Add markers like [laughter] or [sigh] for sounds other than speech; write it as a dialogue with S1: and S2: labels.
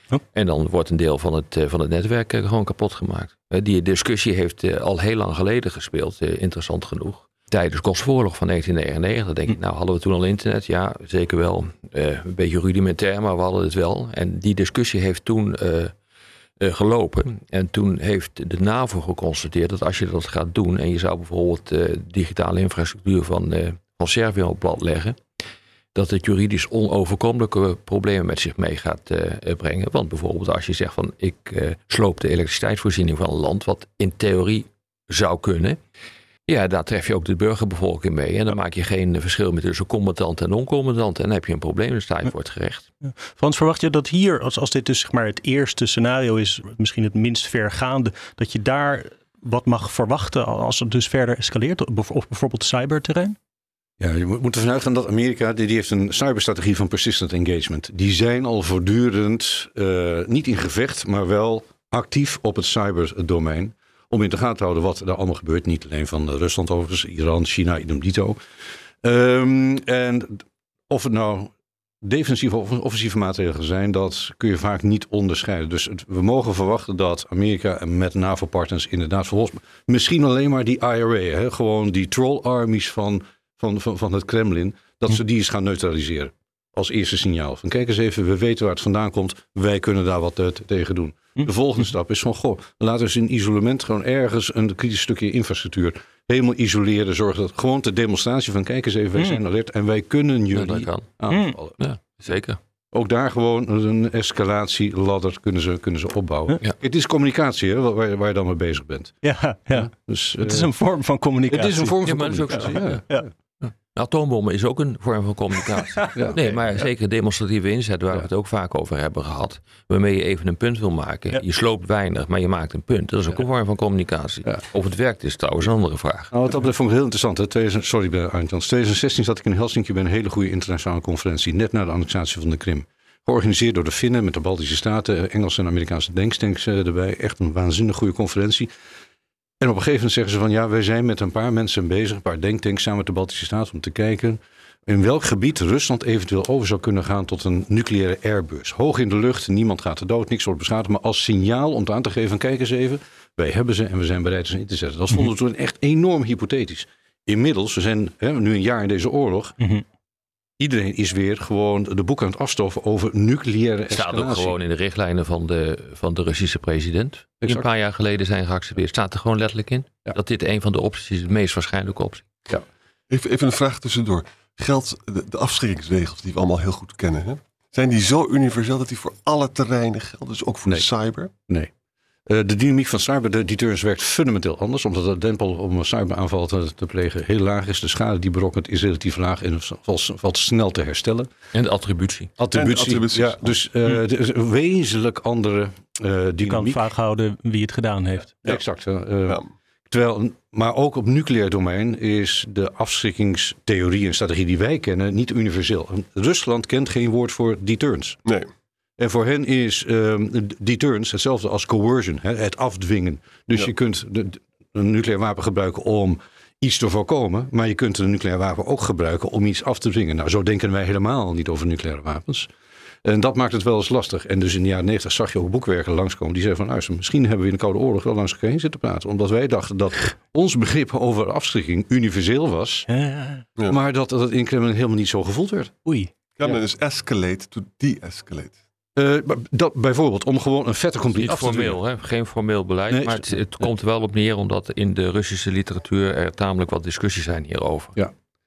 S1: En dan wordt een deel van het, van het netwerk gewoon kapot gemaakt. Die discussie heeft al heel lang geleden gespeeld, interessant genoeg. Tijdens Kosovo-oorlog van 1999, dan denk ik, hm. nou hadden we toen al internet? Ja, zeker wel. Uh, een beetje rudimentair, maar we hadden het wel. En die discussie heeft toen uh, uh, gelopen. En toen heeft de NAVO geconstateerd dat als je dat gaat doen en je zou bijvoorbeeld uh, digitale infrastructuur van, uh, van Servië op plat leggen, dat het juridisch onoverkomelijke problemen met zich mee gaat brengen. Want bijvoorbeeld als je zegt van ik sloop de elektriciteitsvoorziening van een land, wat in theorie zou kunnen. Ja, daar tref je ook de burgerbevolking mee. En dan maak je geen verschil meer tussen combatant en non-combatant. En dan heb je een probleem, dan sta je voor het gerecht.
S2: Ja. Frans, verwacht je dat hier, als, als dit dus zeg maar het eerste scenario is, misschien het minst vergaande, dat je daar wat mag verwachten als het dus verder escaleert, op bijvoorbeeld cyberterrein?
S3: Ja, je moet ervan uitgaan dat Amerika, die, die heeft een cyberstrategie van persistent engagement. Die zijn al voortdurend, uh, niet in gevecht, maar wel actief op het cyberdomein om in de gaten te houden wat er allemaal gebeurt. Niet alleen van eh, Rusland overigens, Iran, China, idem dito. Ehm, en of het nou defensieve of offensieve maatregelen zijn, dat kun je vaak niet onderscheiden. Dus het- we mogen verwachten dat Amerika met NAVO-partners inderdaad vervolgens, misschien alleen maar die IRA, hè, gewoon die troll armies van, van, van, van het Kremlin, dat ze die eens gaan neutraliseren. Als eerste signaal. Van kijk eens even, we weten waar het vandaan komt. Wij kunnen daar wat tegen doen. De volgende stap is van, goh, laten we eens in isolement gewoon ergens een kritisch stukje infrastructuur helemaal isoleren. Zorgen dat gewoon de demonstratie van, kijk eens even, wij zijn alert en wij kunnen
S1: Ja, dat
S3: jullie
S1: kan.
S3: aanvallen.
S1: Ja, zeker.
S3: Ook daar gewoon een escalatieladder kunnen ze, kunnen ze opbouwen.
S1: Ja.
S3: Het is communicatie hè, waar, waar je dan mee bezig bent.
S2: Ja, ja.
S3: Dus,
S2: Het
S3: eh,
S2: is een vorm van communicatie.
S3: het is een vorm
S1: Ja,
S3: van
S1: maar dat is ook zo.
S3: communicatie.
S1: Ja.
S3: Ja.
S1: Atoombommen is ook een vorm van communicatie. [laughs]
S3: Ja.
S1: Nee, maar zeker demonstratieve inzet, waar we het ook vaak over hebben gehad. Waarmee je even een punt wil maken.
S2: Ja.
S1: Je sloopt weinig, maar je maakt een punt. Dat is ook een vorm van communicatie.
S3: Ja.
S1: Of het werkt is trouwens een andere vraag.
S3: Nou, wat dat betreft vond ik heel interessant. Hè. 2000 sorry, bij Arntjans. 2016 zat ik in Helsinki bij een hele goede internationale conferentie. Net na de annexatie van de Krim. Georganiseerd door de Finnen met de Baltische Staten, eh, Engelse en Amerikaanse denktanks eh, erbij. Echt een waanzinnig goede conferentie. En op een gegeven moment zeggen ze van ja, wij zijn met een paar mensen bezig, een paar denktanks samen met de Baltische Staten om te kijken in welk gebied Rusland eventueel over zou kunnen gaan tot een nucleaire airbus. Hoog in de lucht, niemand gaat er dood, niks wordt beschadigd, maar als signaal om het aan te geven, kijk eens even, wij hebben ze en we zijn bereid ze in te zetten. Dat vonden we toen echt enorm hypothetisch. Inmiddels, we zijn hè, nu een jaar in deze oorlog,
S2: Mhm.
S3: Iedereen is weer gewoon de boek aan het afstoffen over nucleaire
S1: Het staat ook
S3: escalatie.
S1: gewoon in de richtlijnen van de, van de Russische president. Die een paar jaar geleden zijn geaccepteerd. Staat er gewoon letterlijk in.
S3: Ja.
S1: Dat dit een van de opties is, de meest waarschijnlijke optie.
S4: Even, even een vraag tussendoor. Geldt de, de afschrikkingsregels die we allemaal heel goed kennen, hè? zijn die zo universeel dat die voor alle terreinen gelden? Dus ook voor
S3: Nee.
S4: de cyber?
S3: Nee. Eh, de dynamiek van cyber, de deterrence werkt fundamenteel anders. Omdat de drempel om een cyberaanval te, te plegen heel laag is. De schade die berokkent is relatief laag en valt, valt snel te herstellen.
S1: En de attributie.
S3: Attributie, ja, dus eh, het is een wezenlijk andere eh
S2: Je kan
S3: dynamiek.
S2: vaak houden wie het gedaan heeft.
S3: Exact. eh,
S4: Ja.
S3: Terwijl, maar ook op nucleair domein is de afschrikkingstheorie en strategie die wij kennen niet universeel. Rusland kent geen woord voor deterrence.
S4: Nee.
S3: En voor hen is ehm, deterrence hetzelfde als coercion, hè, het afdwingen. Dus
S4: Ja.
S3: je kunt de, de- een nucleair wapen gebruiken om iets te voorkomen, maar je kunt een nucleair wapen ook gebruiken om iets af te dwingen. Nou, zo denken wij helemaal niet over nucleaire wapens. En dat maakt het wel eens lastig. En dus in de jaren 90 zag je ook boekwerken langskomen die zeiden van, luister, misschien hebben we in de Koude Oorlog wel langs elkaar heen zitten praten. Omdat wij dachten dat [laughs] ons begrip over afschrikking universeel was,
S2: Ja.
S4: Ja.
S3: maar dat dat in Kremlin helemaal niet zo gevoeld werd.
S2: Oei.
S4: Kremlin is escalate to de-escalate.
S3: Eh, dat, bijvoorbeeld om gewoon een vette complete
S1: Niet
S3: af te
S1: formeel, hè? geen formeel beleid.
S3: Nee,
S1: maar het, het komt er wel op neer omdat in de Russische literatuur er tamelijk wat discussies zijn hierover.